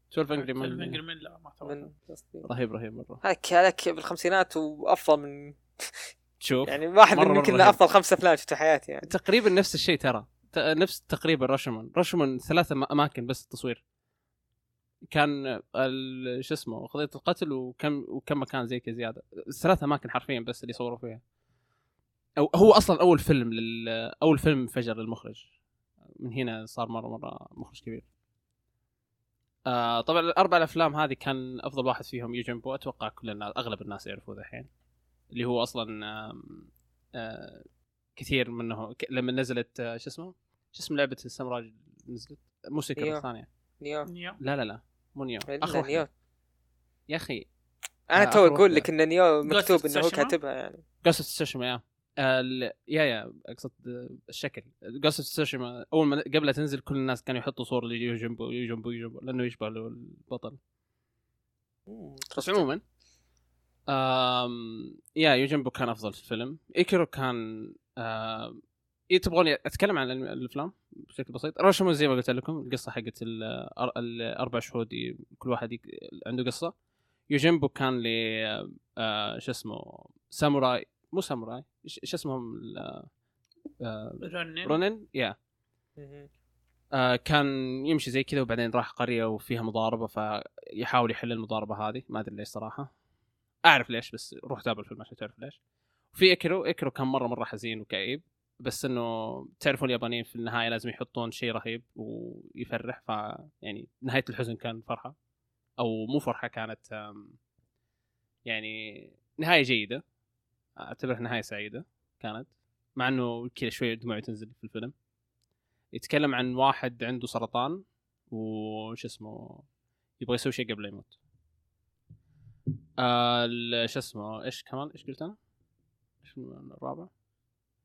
12 انجري مان انجري لا ما أتوقع. رهيب رهيب مرة. هذاك هذاك بالخمسينات وأفضل من تشوف يعني واحد مرة من مرة يمكن. أفضل خمس أفلام شفتها في حياتي يعني. تقريبا نفس الشيء ترى. ت- نفس تقريبا رشمن رشمن ثلاثة أماكن بس التصوير. كان ال- شو اسمه قضية القتل وكم وكم مكان زي كذا زيادة. ثلاث أماكن حرفيا بس اللي صوروا فيها. أو هو أصلا أول فيلم لل أول فيلم انفجر للمخرج. من هنا صار مرة مرة مخرج كبير. آه طبعا الأربع الأفلام هذه كان أفضل واحد فيهم يوجنبو أتوقع كل الناس أغلب الناس يعرفوه ذحين اللي هو أصلا آم، آه كثير منه ك- لما نزلت آه شو اسمه؟ شو اسم لعبة الساموراي نزلت؟ مو سيكرت نيو. الثانية نيو. نيو. لا لا لا. مو نيو اخر نيو. يا أخي أنا آه، تو أقول. لك إن نيو مكتوب إنه هو؟ كاتبها يعني. اوف تسوشيما يا. آه، يا يا أقصد الشكل. اوف تسوشيما أول ما قبل لا تنزل كل الناس كانوا يحطوا صور ليوجنبو يوجنبو يوجنبو لأنه يشبه له البطل. بس عموما آم يا يوجنبو كان أفضل في الفيلم. إيكيرو كان آم إيه تبغوني أتكلم عن الأفلام بشكل بسيط؟ رشمو زي ما قلت لكم القصة حقت الأربع شهود كل واحد عنده قصة. يوجنبو كان ل آه، شو اسمه ساموراي. مو ساموراي شو اسمهم ال- آه، رونين رونن يا. آه كان يمشي زي كذا وبعدين راح قرية وفيها مضاربة فيحاول يحل المضاربة هذه. ما أدري ليش صراحة. أعرف ليش بس روح تابع الفيلم عشان تعرف ليش. وفي اكرو اكرو كان مرة مرة حزين وكئيب. بس إنه تعرفوا اليابانيين في النهاية لازم يحطون شيء رهيب ويفرح ف يعني نهاية الحزن كان فرحة. أو مو فرحة كانت يعني نهاية جيدة. أعتبرها نهاية سعيدة كانت. مع إنه كذا شوية دموع تنزل في الفيلم. يتكلم عن واحد عنده سرطان وش اسمه يبغى يسوي شيء قبل لا يموت. آه شو اسمه إيش كمان إيش قلت أنا؟ إيش الرابع؟